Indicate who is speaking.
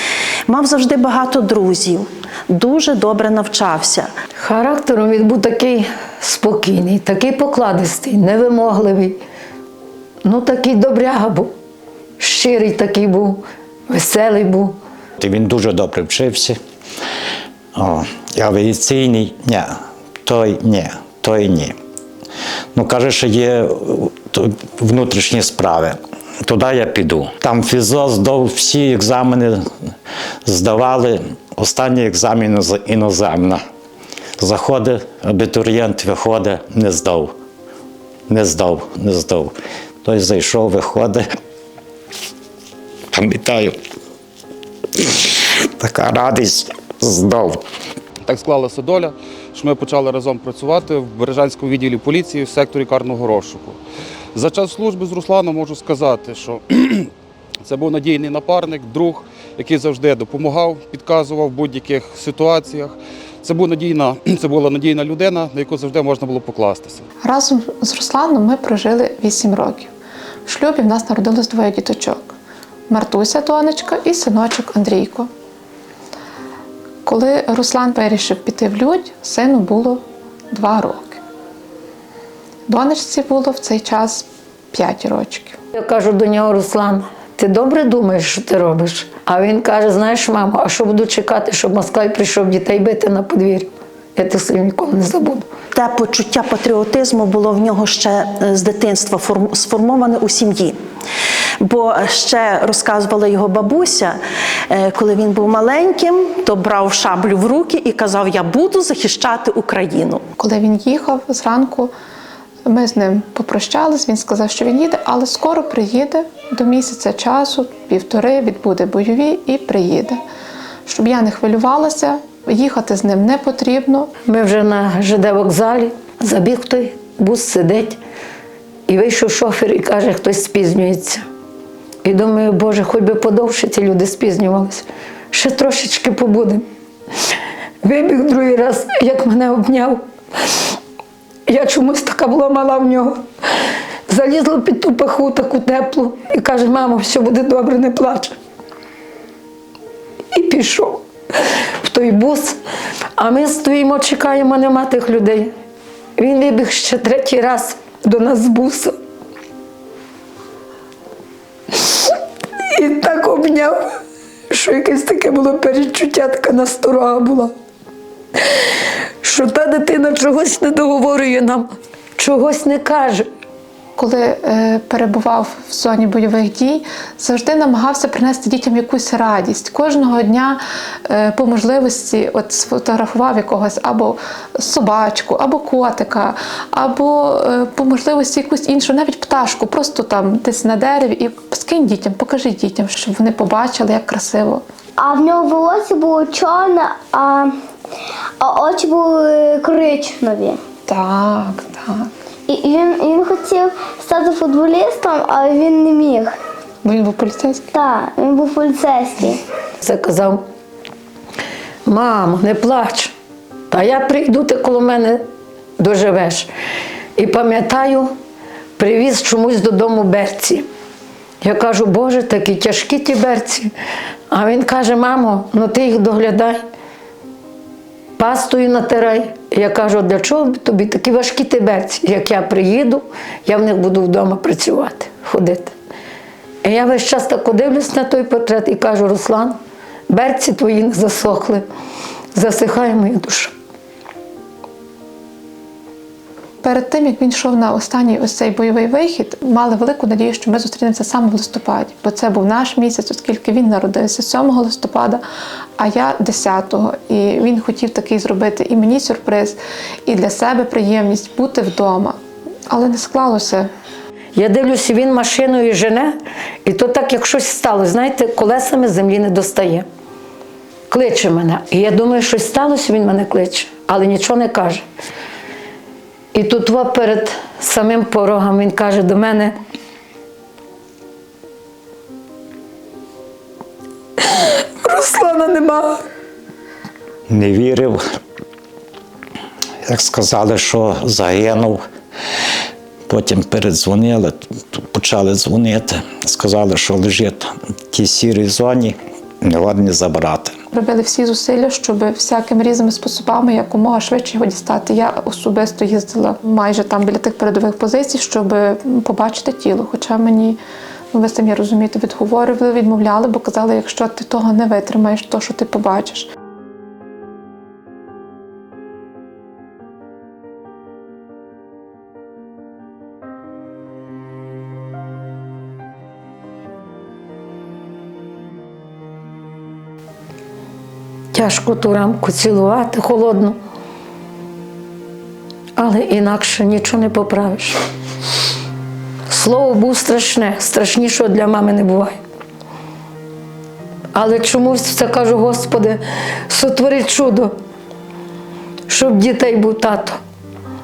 Speaker 1: Мав завжди багато друзів, дуже добре навчався.
Speaker 2: Характером він був такий спокійний, такий покладистий, невимогливий. Ну, такий добряга був, щирий такий був, веселий був.
Speaker 3: І Він дуже добре вчився. О, авіаційний ні, той ні, той ні. Ну, каже, що є внутрішні справи. Туди я піду. Там фізо здав всі екзамени, здавали. Останній екзамен іноземна. Заходить, абітурієнт виходить, не здав. Не здав, не здав. Той зайшов, виходить. Пам'ятаю, така радість здав.
Speaker 4: Так склалася доля, що ми почали разом працювати в Бережанському відділі поліції в секторі карного розшуку. За час служби з Русланом можу сказати, що це був надійний напарник, друг, який завжди допомагав, підказував в будь-яких ситуаціях. Це, був надійна, це була надійна людина, на яку завжди можна було покластися.
Speaker 5: Разом з Русланом ми прожили 8 років. В шлюбі в нас народилось двоє діточок: Мартуся, донечка і синочок Андрійко. Коли Руслан вирішив піти в людь, сину було 2 роки. Донечці було в цей час 5 років.
Speaker 2: Я кажу до нього, Руслан, ти добре думаєш, що ти робиш? А він каже: знаєш, мамо, а що буду чекати, щоб Москва прийшов дітей бити на подвір'я? Я тих слів ніколи не забуду.
Speaker 1: Те почуття патріотизму було в нього ще е, з дитинства форм- сформоване у сім'ї. Бо ще розказувала його бабуся, е, коли він був маленьким, то брав шаблю в руки і казав: Я буду захищати Україну.
Speaker 5: Коли він їхав зранку, ми з ним попрощались. Він сказав, що він їде, але скоро приїде до місяця часу, півтори, відбуде бойові і приїде. Щоб я не хвилювалася, їхати з ним не потрібно.
Speaker 2: Ми вже на ЖД вокзалі, забіг той, бус сидить, і вийшов шофер і каже, хтось спізнюється. І думаю, Боже, хоч би подовше ті люди спізнювалися. Ще трошечки побудемо. Вибіг другий раз, як мене обняв. Я чомусь така була мала в нього. Залізла під ту паху таку теплу і каже, мамо, все буде добре, не плач. І пішов в той бус. А ми стоїмо, чекаємо, нема тих людей. Він вибіг ще третій раз до нас з буса. І так обняв, що якесь таке було перечуття, така насторога була. Що та дитина чогось не договорює нам, чогось не каже.
Speaker 5: Коли е, перебував в зоні бойових дій, завжди намагався принести дітям якусь радість. Кожного дня е, по можливості от сфотографував якогось або собачку, або котика, або е, по можливості якусь іншу, навіть пташку, просто там десь на дереві, і скинь дітям, покажи дітям, щоб вони побачили, як красиво.
Speaker 6: А в нього волосся було чорне, а, а очі були коричневі.
Speaker 5: Так, так.
Speaker 6: І він, він хотів стати футболістом, але він не міг.
Speaker 5: Бо він був поліцейський.
Speaker 6: Так, він був поліцейський.
Speaker 2: Сказав, мамо, не плач. Та я прийду, ти коло мене доживеш. І пам'ятаю, привіз чомусь додому берці. Я кажу, Боже, такі тяжкі ті берці. А він каже, мамо, ну ти їх доглядай, пастою натирай. Я кажу, для чого тобі такі важкі тибетці? Як я приїду, я в них буду вдома працювати, ходити. І я весь час так дивлюсь на той портрет і кажу, Руслан, берці твої не засохли, засихає моя душа.
Speaker 5: Перед тим як він йшов на останній ось цей бойовий вихід, мали велику надію, що ми зустрінемося саме в листопаді, бо це був наш місяць, оскільки він народився 7 листопада, а я 10-го. І він хотів такий зробити і мені сюрприз, і для себе приємність бути вдома. Але не склалося.
Speaker 2: Я дивлюся, він машиною жене, і то так, як щось сталося, знаєте, колесами землі не достає. Кличе мене. І я думаю, щось сталося, він мене кличе, але нічого не каже. І тут перед самим порогом він каже до мене. Руслана нема.
Speaker 3: не вірив. Як сказали, що загинув, Потім передзвонили, почали дзвонити, сказали, що лежить в тій сірій зоні, не ладні забрати.
Speaker 5: Робили всі зусилля, щоб всякими різними способами якомога швидше його дістати. Я особисто їздила майже там біля тих передових позицій, щоб побачити тіло. Хоча мені, ну ви самі розумієте, відговорювали, відмовляли, бо казали, якщо ти того не витримаєш, то що ти побачиш.
Speaker 2: Тяжко ту рамку цілувати, холодно. Але інакше нічого не поправиш. Слово був страшне, страшнішого для мами не буває. Але чомусь все кажу, Господи, сотвори чудо, щоб дітей був тато.